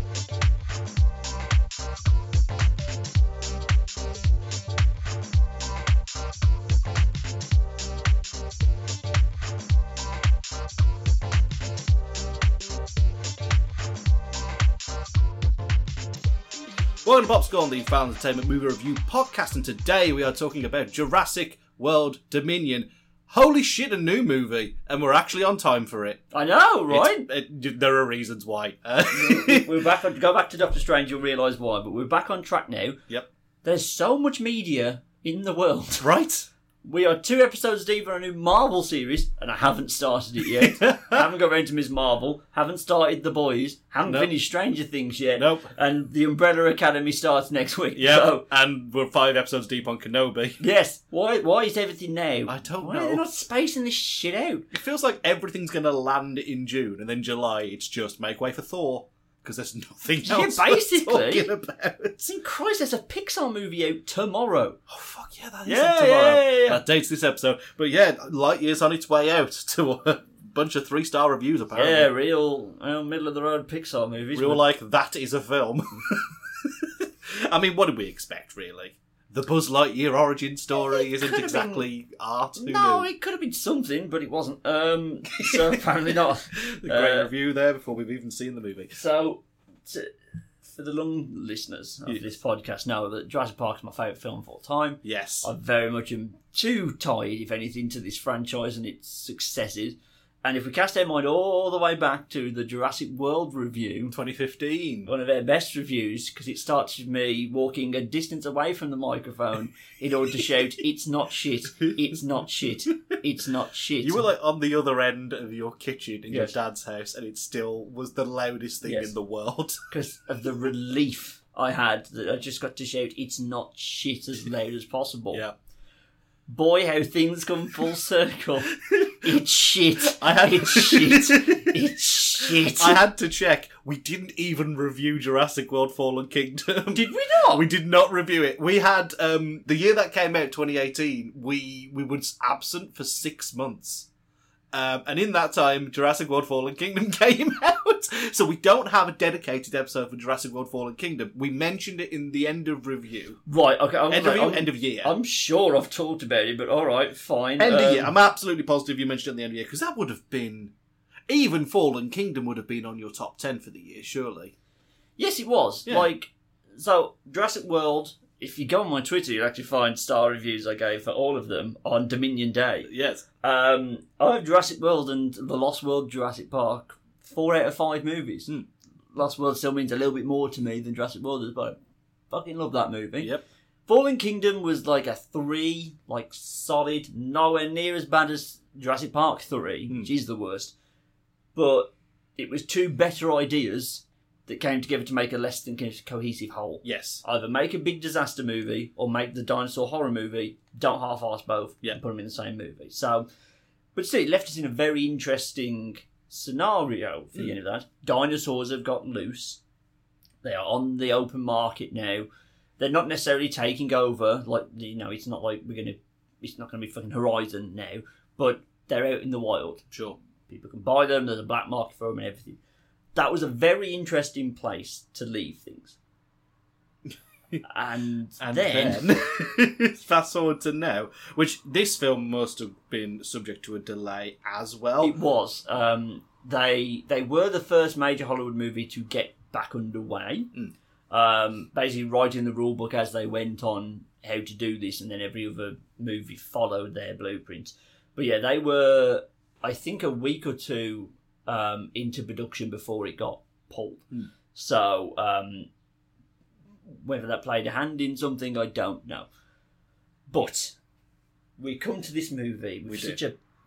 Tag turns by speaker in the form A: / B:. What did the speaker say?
A: Welcome to Popscorn, the Found Entertainment Movie Review Podcast, and today we are talking about Jurassic World Dominion. Holy shit, a new movie, and we're actually on time for it.
B: I know,
A: It's-
B: right?
A: it- there are reasons why. Uh,
B: we're back on. Go back to Doctor Strange, you'll realise why. But we're back on track now.
A: Yep.
B: There's so much media in the world.
A: right?
B: We are two episodes deep on a new Marvel series, and I haven't started it yet. I haven't got round to Ms. Marvel. Haven't started The Boys. Haven't
A: Nope.
B: finished Stranger Things yet.
A: Nope.
B: And the Umbrella Academy starts next week.
A: Yeah,
B: So,
A: and we're five episodes deep on Kenobi.
B: yes. Why? Why is everything now?
A: I don't
B: why
A: know.
B: are they not spacing this shit out?
A: It feels like everything's going to land in June, and then July, it's just make way for Thor, because there's nothing
B: Yeah,
A: else we're
B: basically.
A: talking about.
B: It's in Christ. There's a Pixar movie out tomorrow.
A: Oh fuck yeah, that is
B: Yeah,
A: up tomorrow.
B: yeah, yeah, yeah.
A: That dates this episode. But yeah, Light Years on its way out to a bunch of three star reviews apparently.
B: Yeah, real, real middle of the road Pixar movies.
A: Real
B: but-
A: like that is a film. I mean, what did we expect really? The Buzz Lightyear origin story
B: It
A: isn't
B: could've
A: exactly art. Who
B: No,
A: knew?
B: it could have been something, but it wasn't. Um, so apparently not.
A: A Great
B: uh,
A: review there before we've even seen the movie.
B: So, t for the long listeners of
A: Yeah.
B: this podcast, know that Jurassic Park is my favourite film of all time.
A: Yes.
B: I very much am too tied, if anything, to this franchise and its successes. And if we cast our mind all the way back to the Jurassic World review,
A: 2015.
B: one of their best reviews because it starts with me walking a distance away from the microphone in order to shout, "It's not shit! It's not shit! It's not shit!"
A: You were like on the other end of your kitchen in
B: Yes.
A: your dad's house, and it still was the loudest thing
B: Yes.
A: in the world.
B: because of the relief I had that I just got to shout, "It's not shit!" as loud as possible.
A: yeah.
B: Boy, how things come full circle. it's shit.
A: I had
B: It's shit. It's shit.
A: I had to check. We didn't even review Jurassic World Fallen Kingdom.
B: Did we not?
A: we did not review it. We had um the year that came out 2018, we we was absent for 6 months. Um, and in that time, Jurassic World Fallen Kingdom came out. So we don't have a dedicated episode for Jurassic World Fallen Kingdom. We mentioned it in the end of review.
B: right. Okay. I'm,
A: End of
B: gonna-
A: review,
B: I'm,
A: end of year.
B: I'm sure I've talked about it, but all right, fine.
A: End of
B: um,
A: year. I'm absolutely positive you mentioned it at the end of year because that would have been even Fallen Kingdom would have been on your top 10 for the year, surely.
B: Yes, it was.
A: Yeah.
B: Like, so Jurassic World. If you go on my Twitter, you'll actually find star reviews I gave for all of them on Dominion Day.
A: Yes.
B: Um, I have Jurassic World and The Lost World, Jurassic Park. Four out of five movies.
A: Hmm.
B: Lost World still means a little bit more to me than Jurassic World does, but I fucking love that movie.
A: Yep.
B: Fallen Kingdom was like a three, like solid, nowhere near as bad as Jurassic Park three,
A: Hmm.
B: which is the worst. But it was two better ideas that came together to make a less than co- cohesive whole.
A: Yes.
B: Either make a big disaster movie or make the dinosaur horror movie. Don't half-ass both
A: Yeah.
B: and put them in the same movie. So, but still, it left us in a very interesting scenario for the end of that. Dinosaurs have gotten loose. They are on the open market now. They're not necessarily taking over. Like you know, it's not like we're gonna. It's not gonna be fucking Horizon now, but they're out in the wild.
A: Sure.
B: People can buy them. There's a black market for them and everything. That was a very interesting place to leave things. and,
A: And
B: then,
A: then, fast forward to now, which this film must have been subject to a delay as well.
B: it was. Um, they they were the first major Hollywood movie to get back underway.
A: Mm.
B: Um, basically, writing the rule book as they went on how to do this, and then every other movie followed their blueprints. But yeah, they were, I think, a week or two um, into production before it got pulled.
A: Mm.
B: So um, whether that played a hand in something, I don't know. But we come to this movie with
A: We do.
B: such a